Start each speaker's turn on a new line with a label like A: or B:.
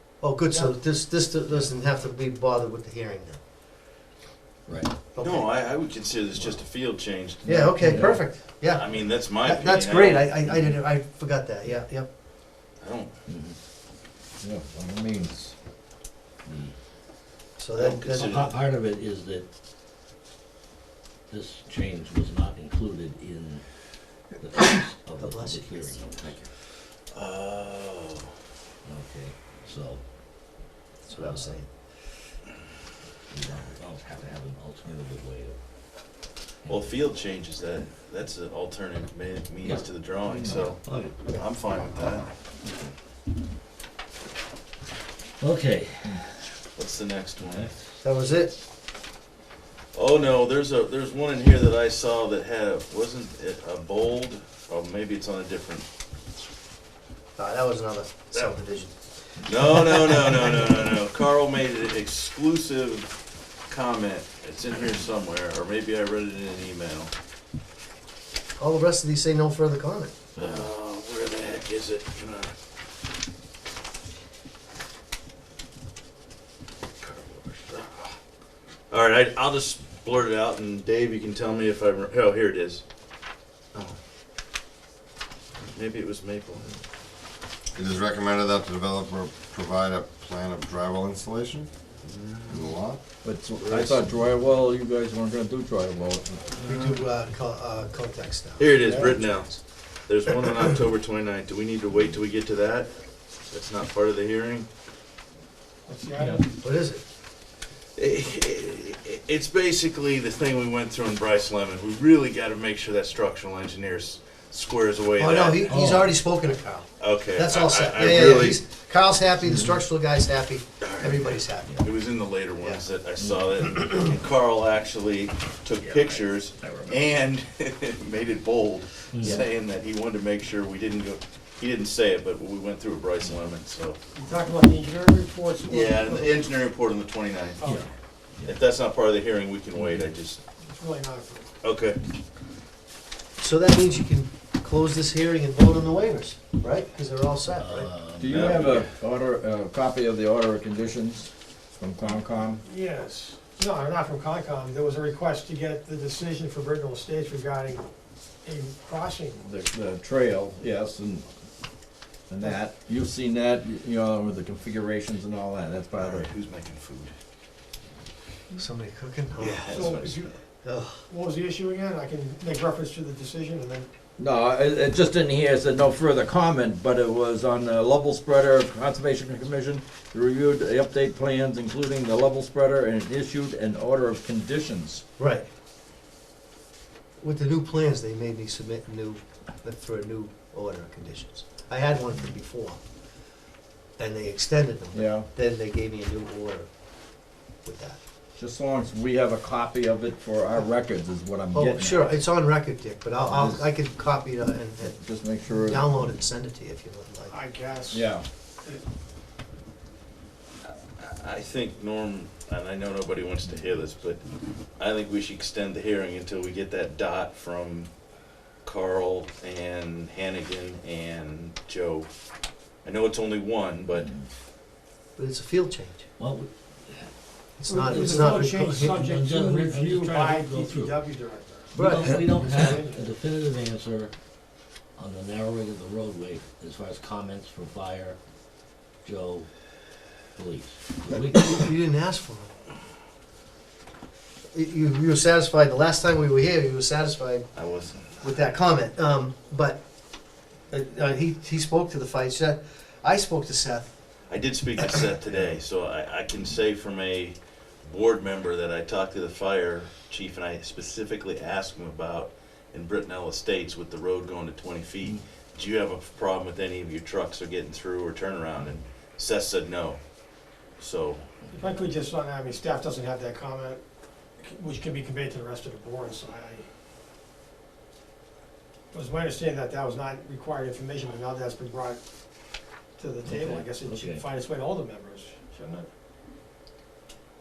A: Oh, good, so this, this doesn't have to be bothered with the hearing then?
B: Right.
A: Okay.
C: No, I, I would consider this just a field change.
A: Yeah, okay,
B: Yeah.
A: perfect, yeah.
C: I mean, that's my
A: That-
C: opinion.
A: That's great,
C: I
A: I, I I didn't, I forgot that, yeah, yeah.
C: don't- I don't,
B: Mm-hmm. Yeah, by all means.
A: So that,
C: So-
B: Pa-
A: that-
B: Part of it is that this change was not included in the text of the
A: God bless
B: public hearing.
C: oh,
B: Okay, so
A: that's what I was saying.
B: we don't always have to have an alternative way of.
C: well, field changes, that, that's an alternative ma-
B: Yeah.
C: means to the drawing, so I'm fine with that.
B: Okay.
C: What's the next one?
A: That was it?
C: Oh, no, there's a, there's one in here that I saw that had, wasn't it a bold? Oh, maybe it's on a different,
A: Ah, that was another subdivision.
C: no, no, no, no, no, no, no. Carl made an exclusive comment. It's in here somewhere, or maybe I read it in an email.
A: All the rest of these say no further comment.
C: Uh, where the heck is it? Can I- All right, I, I'll just blurt it out, and Dave, you can tell me if I. rem- Oh, here it is. Oh. Maybe it was Maple.
D: It is recommended that the developer provide a plan of drywall installation in the lot.
E: But I thought drywall, you guys weren't gonna do drywall.
A: We do, uh, co- uh, context now.
C: Here it is, Britnell. There's one on October 29th. Do we need to wait till we get to that? That's not part of the hearing.
F: that's the item.
A: What is it?
C: It's basically the thing we went through in Bryce Lemon. We really got to make sure that structural engineer s- squares away.
A: Oh,
C: that.
A: no, he, he's already spoken to Carl.
C: okay,
A: That's
C: I-
A: all
C: I-
A: set.
C: I
A: Yeah, yeah, yeah,
C: really-
A: he's, Carl's happy, the structural guy's happy, everybody's happy.
C: It was in the later ones that I saw that, and Carl actually took pictures and made it bold, saying that he wanted to make sure we didn't go. He didn't say it, but we went through a Bryce Lemon. So
F: You talked about the engineering reports. or-
C: yeah, and the engineering report on the 29th.
F: Oh,
C: If that's not part of the hearing, we can wait. I just
F: It's really not, approved.
C: okay.
A: So that means you can close this hearing and vote on the waivers, right? Because they're all set,
C: Uh,
A: right?
E: Do you have a order, a copy of the order of conditions from Concom?
F: yes, no, I'm not from Concom, there was a request to get the decision for Brittenell Estates regarding a crossing.
E: The, the trail, yes, and, and that, you've seen that, you know, with the configurations and all that, that's
C: All
E: part of
C: right,
E: it.
C: who's making food?
A: Somebody cooking?
C: that's
F: So,
C: what I
F: if you-
A: Ugh.
F: What was the issue again? I can make reference to the decision and then,
E: No, it, it just in here, it said no further comment, but it was on the level spreader of Conservation Commission, They reviewed the update plans, including the level spreader, and issued an order of conditions.
A: Right. With the new plans, they made me submit new, for a new order of conditions. I had one from before, and they extended them.
E: Yeah.
A: Then they gave me a new order with that.
E: Just so long as we have a copy of it for our records is what I'm getting
A: Oh,
E: at.
A: sure, it's on record, Dick, but I'll, I'll, I could copy it uh, and, and
E: Just make sure.
A: download it and send it to you if you would like.
F: I guess.
E: Yeah,
C: I think Norm, and I know nobody wants to hear this, but I think we should extend the hearing until we get that dot from Carl and Hannigan and Joe. I know it's only one, but
A: But it's a field change.
B: Well, we-
A: It's not,
F: There's
A: it's
F: no
A: not.
F: change subject to
B: I'm just
F: review by
B: trying to go through.
F: DPW director.
B: we don't, we don't
F: Right.
B: have a definitive answer on the narrowing of the roadway as far as comments from fire, Joe, police. We-
A: You didn't ask for it. You, you were satisfied, the last time we were here, you were satisfied
C: I wasn't.
A: with that comment, um, but, uh, uh, he, he spoke to the fight, Seth, I spoke to Seth,
C: I did speak to Seth today, so I, I can say from a board member that I talked to the fire chief and I specifically asked him about in Brittenell Estates with the road going to twenty feet, do you have a problem with any of your trucks are getting through or turn around? And Seth said no. So,
F: If I could just, I mean, staff doesn't have that comment, which can be conveyed to the rest of the board, so I, it was my understanding that that was not required information, but now that's been brought to the table, I guess it
B: Okay,
F: should
B: okay.
F: find its way to all the members, shouldn't it?